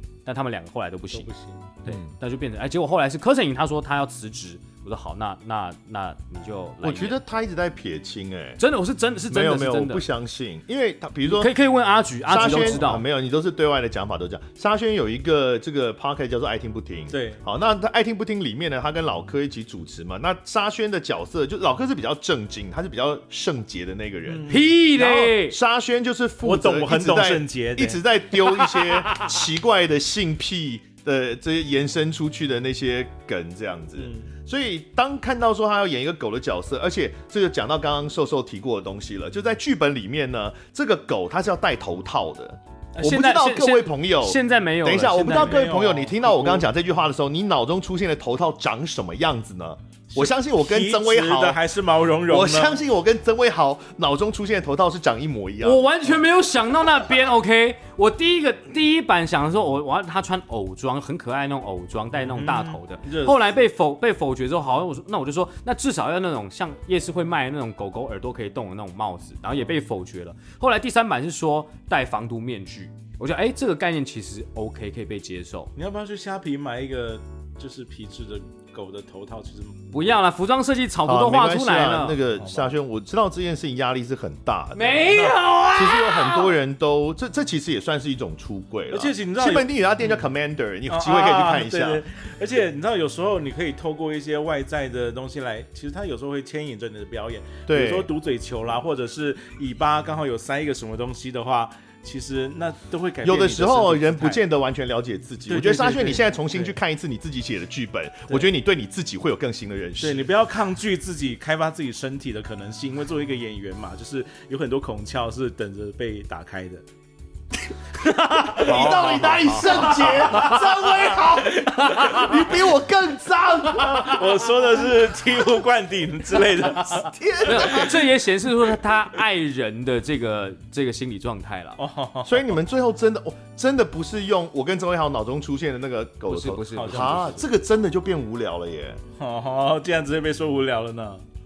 但他们两个后来都不都行不，行，对，那就变成哎，结果后来是柯震宇他说他要辞职，我说好，那那那你就来我演觉得他一直在撇清、欸，真的，我是真的是没真有的没是有，我真的不，相信，因为他比如说可以可以问阿菊，阿沙菊都宣知道啊，没有，你都是对外的讲法都这样。沙宣有一个这个 p o c k e t 叫做爱听不听，对好，那他爱听不听里面呢，他跟老柯一起主持嘛。那沙宣的角色就老柯是比较正经，他是比较圣洁的那个嗯人。屁然后嘞，沙宣就是负我责懂我很一直在懂圣洁对一直在丢一 些奇怪的性癖的这些延伸出去的那些梗这样子。嗯所以当看到说他要演一个狗的角色，而且这就讲到刚刚瘦瘦提过的东西了，就在剧本里面呢，这个狗它是要戴头套的。我呃不现知在道现各位朋友，现在没有了，嗯等一下，我不知道现各在没位有朋友，没有你听到我刚刚讲这句话的时候，你脑中出现的头套长什么样子呢？我相信我跟曾威皮质豪啊的还是毛茸茸呢？我相信我跟曾威豪脑中出现的头套是长一模一样。我完全没有想到那边。OK，我第一个第一版想的时候，我我要他穿偶装，很可爱那种偶装，戴那种大头的。热死后来被否被否决之后，好像我说那我就说，那至少要那种像夜市会卖的那种狗狗耳朵可以动的那种帽子，然后也被否决了。后来第三版是说戴防毒面具，我觉得哎、这个概念其实 OK 可以被接受。你要不要去虾皮买一个就是皮质的狗的头套？其实不要了，服装设计草图好都没画关出系来啊了，那个夏轩，我知道这件事情压力是很大的。没有啊。其实有很多人都，这这其实也算是一种出柜了。而且你知道嗯西门町有家店叫 Commander，、你有机会可以去看一下。啊啊对对而且你知道，有时候你可以透过一些外在的东西来，其实它有时候会牵引着你的表演。对比如说毒嘴球啦，或者是尾巴刚好有塞一个什么东西的话，其实那都会改变你有的的时候身体人姿态不见得完全了解自己。对我觉得对沙对宣，对你现在重新去看一次你自己写的剧本，我觉得你对你自己会有更新的认对识。你不要抗拒自己开发自己身体的可能性，因为作为一个演员嘛，就是有很多孔窍是等着被打开 的。你到底哪里圣 洁？张威豪，你比我更脏！我说的是醍醐灌顶之类的。 天没有，这也显示出他爱人的这个这个心理状态了。哪！所以你们最后真的，哦，真的不是用我跟张威豪脑中出现的那个狗不的是头不是好不是像啊，这个真的就变无聊了耶。哦，这样直接被说无聊了呢。